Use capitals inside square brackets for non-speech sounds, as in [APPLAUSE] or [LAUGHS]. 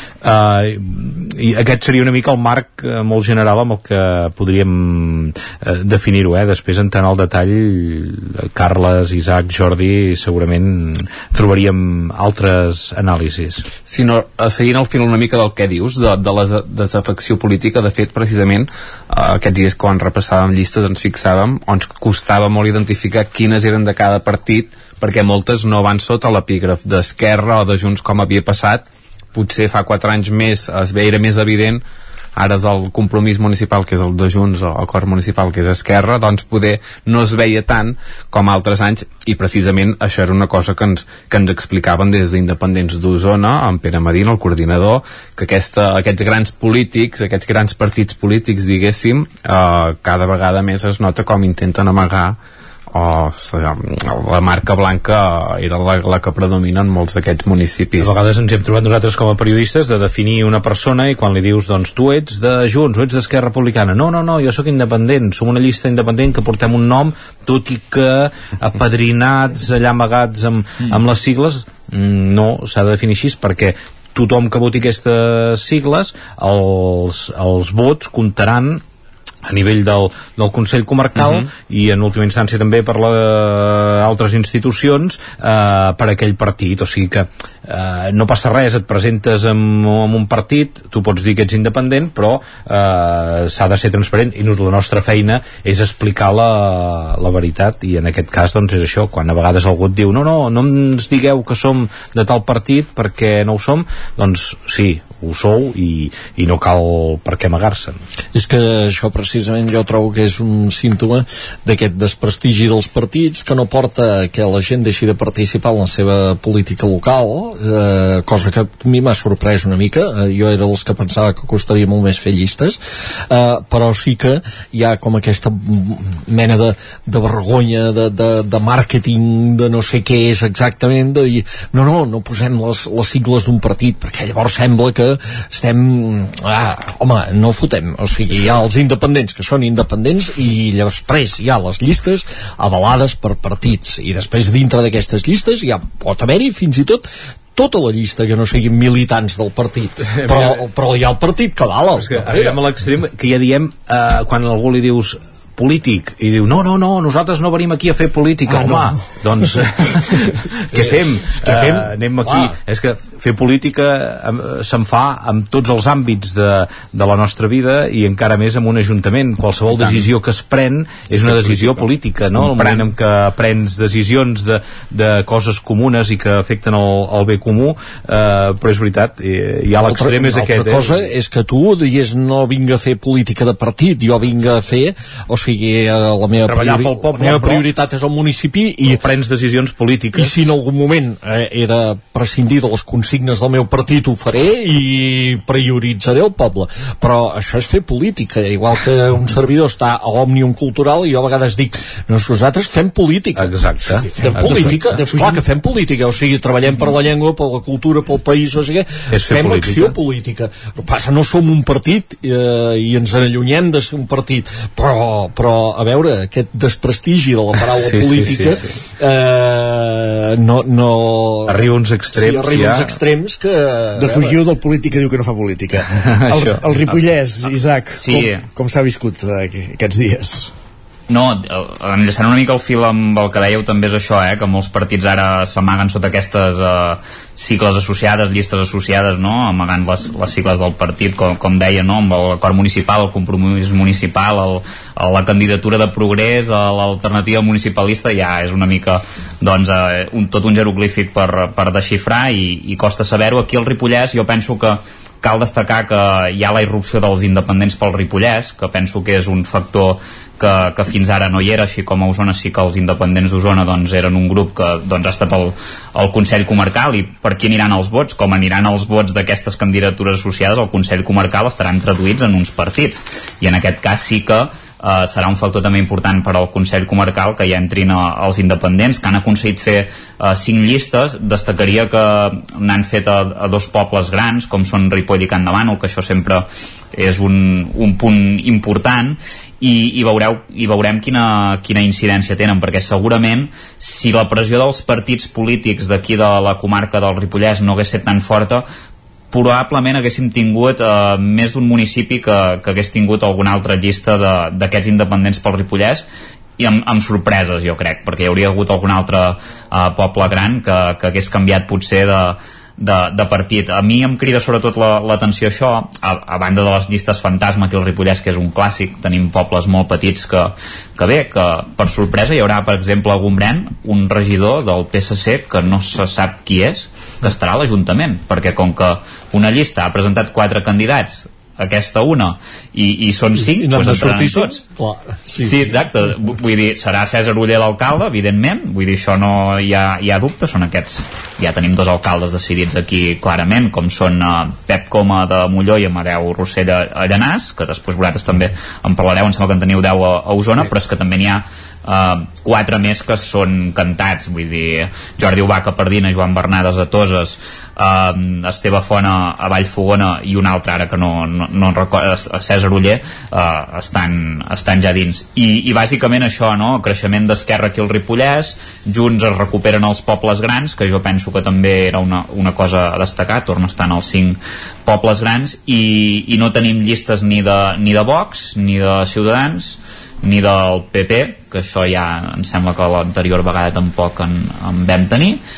Uh, I aquest seria una mica el marc uh, molt general amb el que podríem uh, definir-ho, eh? després entrant al detall Carles, Isaac, Jordi segurament trobaríem altres anàlisis. Si no, seguint al fil una mica del que dius de, de la desafecció política, de fet precisament uh, aquests dies quan repassàvem llistes ens fixàvem, ens costava molt identificar quines eren de cada partit perquè moltes no van sota l'epígraf d'Esquerra o de Junts com havia passat. Potser fa 4 anys més es veia més evident ara és el compromís municipal que és el de Junts o acord municipal que és Esquerra doncs poder no es veia tant com altres anys i precisament això era una cosa que ens, que ens explicaven des d'Independents d'Osona amb Pere Medina, el coordinador que aquesta, aquests grans polítics aquests grans partits polítics diguéssim eh, cada vegada més es nota com intenten amagar o la marca blanca era la, la que predomina en molts d'aquests municipis. A vegades ens hem trobat nosaltres com a periodistes de definir una persona i quan li dius, doncs tu ets de Junts o ets d'Esquerra Republicana. No, no, no, jo sóc independent, som una llista independent que portem un nom, tot i que apadrinats, allà amagats amb, mm. amb les sigles, mm, no, s'ha de definir així perquè tothom que voti aquestes sigles, els, els vots comptaran a nivell del, del Consell Comarcal uh mhm. -huh. i en última instància també per la, altres institucions eh, per aquell partit, o sigui que eh, no passa res, et presentes en, en un partit, tu pots dir que ets independent però eh, s'ha de ser transparent i la nostra feina és explicar la, la veritat i en aquest cas doncs és això, quan a vegades algú et diu no, no, no ens digueu que som de tal partit perquè no ho som doncs sí, ho sou i, i no cal per què amagar-se'n. És que això precisament jo trobo que és un símptoma d'aquest desprestigi dels partits que no porta que la gent deixi de participar en la seva política local, eh, cosa que a mi m'ha sorprès una mica, eh, jo era dels que pensava que costaria molt més fer llistes, eh, però sí que hi ha com aquesta mena de, de vergonya, de, de, de màrqueting, de no sé què és exactament, de dir, no, no, no posem les, les sigles d'un partit, perquè llavors sembla que estem... Ah, home, no fotem. O sigui, hi ha els independents que són independents i després hi ha les llistes avalades per partits. I després dintre d'aquestes llistes ja pot haver-hi fins i tot tota la llista que no siguin militants del partit. [LAUGHS] Però, però hi ha el partit que val és que arribem a l'extrem que ja diem eh, quan algú li dius polític i diu no, no, no, nosaltres no venim aquí a fer política, ah, home, no doncs eh, [LAUGHS] què fem? Què fem? Uh, anem aquí Clar. és que fer política eh, se'n fa amb tots els àmbits de, de la nostra vida i encara més amb un ajuntament qualsevol decisió que es pren és una decisió política no? el moment en què prens decisions de, de coses comunes i que afecten el, el bé comú eh, però és veritat, eh, hi ha l'extrem és aquest cosa eh? és que tu dius no vinc a fer política de partit, jo vinc a fer, o sigui, eh, la meva, poble, la meva prioritat és el municipi i prens decisions polítiques. I si en algun moment eh, he de prescindir de les consignes del meu partit ho faré i prioritzaré el poble. Però això és fer política igual que un servidor està a Òmnium Cultural i jo a vegades dic nosaltres fem política. Exacte. Fem política, De- clar que fem política o sigui, treballem per la llengua, per la cultura pel país, o sigui, És fem política. acció política. El que passa, no som un partit eh, i ens allunyem de ser un partit. Però, però a veure, aquest desprestigi de la paraula Sí, sí, política sí, sí. Eh, no, no... Arriba uns extrems, sí, arriba a uns ja. extrems que... Defugiu del polític que diu que no fa política. [LAUGHS] El, el Ripollès, Isaac, Sí. com, com s'ha viscut eh, aquests dies? No, el- enllaçant una mica el fil amb el que dèieu també és això, eh, que molts partits ara s'amaguen sota aquestes eh, cicles associades, llistes associades, no? amagant les, les cicles del partit, com, com deia, no? amb l'acord municipal, el compromís municipal, el, la candidatura de progrés, a l'alternativa municipalista, ja és una mica doncs, eh, un, tot un jeroglífic per, per desxifrar i, i costa saber-ho. Aquí al Ripollès jo penso que cal destacar que hi ha la irrupció dels independents pel Ripollès, que penso que és un factor que, que fins ara no hi era, així com a Osona sí que els independents d'Osona doncs, eren un grup que doncs, ha estat el, el Consell Comarcal i per qui aniran els vots? Com aniran els vots d'aquestes candidatures associades al Consell Comarcal estaran traduïts en uns partits i en aquest cas sí que Uh, serà un factor també important per al Consell Comarcal que hi entrin uh, els independents que han aconseguit fer uh, cinc llistes. Destacaria que n'han fet a, a dos pobles grans com són Ripoll i Can Bànol que això sempre és un, un punt important. I, i, veureu, i veurem quina, quina incidència tenen, perquè segurament si la pressió dels partits polítics d'aquí de la comarca del Ripollès no hagués estat tan forta, probablement haguéssim tingut eh, més d'un municipi que, que hagués tingut alguna altra llista d'aquests independents pel Ripollès i amb, amb sorpreses jo crec perquè hi hauria hagut algun altre eh, poble gran que, que hagués canviat potser de, de, de partit. A mi em crida sobretot la- l'atenció això, a, a banda de les llistes fantasma aquí al Ripollès, que és un clàssic, tenim pobles molt petits que, que bé, que per sorpresa hi haurà, per exemple, a Gombrèn, un regidor del PSC que no se sap qui és, que estarà a l'Ajuntament, perquè com que una llista ha presentat quatre candidats aquesta una i, i són cinc, I n'han doncs entraran tots? Clar, Sí, sí, exacte. Vu- Vull dir, serà César Uller l'alcalde, evidentment. Vull dir, això no hi ha, hi ha dubte. Són aquests... Ja tenim dos alcaldes decidits aquí clarament, com són uh, Pep Coma de Molló i Amadeu Rossell a, a Llanàs, que després vosaltres també en parlareu, em sembla que en teniu 10 a, a Osona, sí. però és que també n'hi ha uh, quatre més que són cantats vull dir, Jordi Ubaca Pardina Joan Bernades a Toses uh, Esteve Fona a Vallfogona i un altre ara que no, no, no recordo a César Uller uh, estan, estan ja dins I, i bàsicament això, no? creixement d'esquerra aquí al Ripollès Junts es recuperen els pobles grans que jo penso que també era una, una cosa a destacar torna a estar en els cinc pobles grans i, i no tenim llistes ni de, ni de Vox ni de Ciutadans ni del PP, que això ja em sembla que l'anterior vegada tampoc en, en vam tenir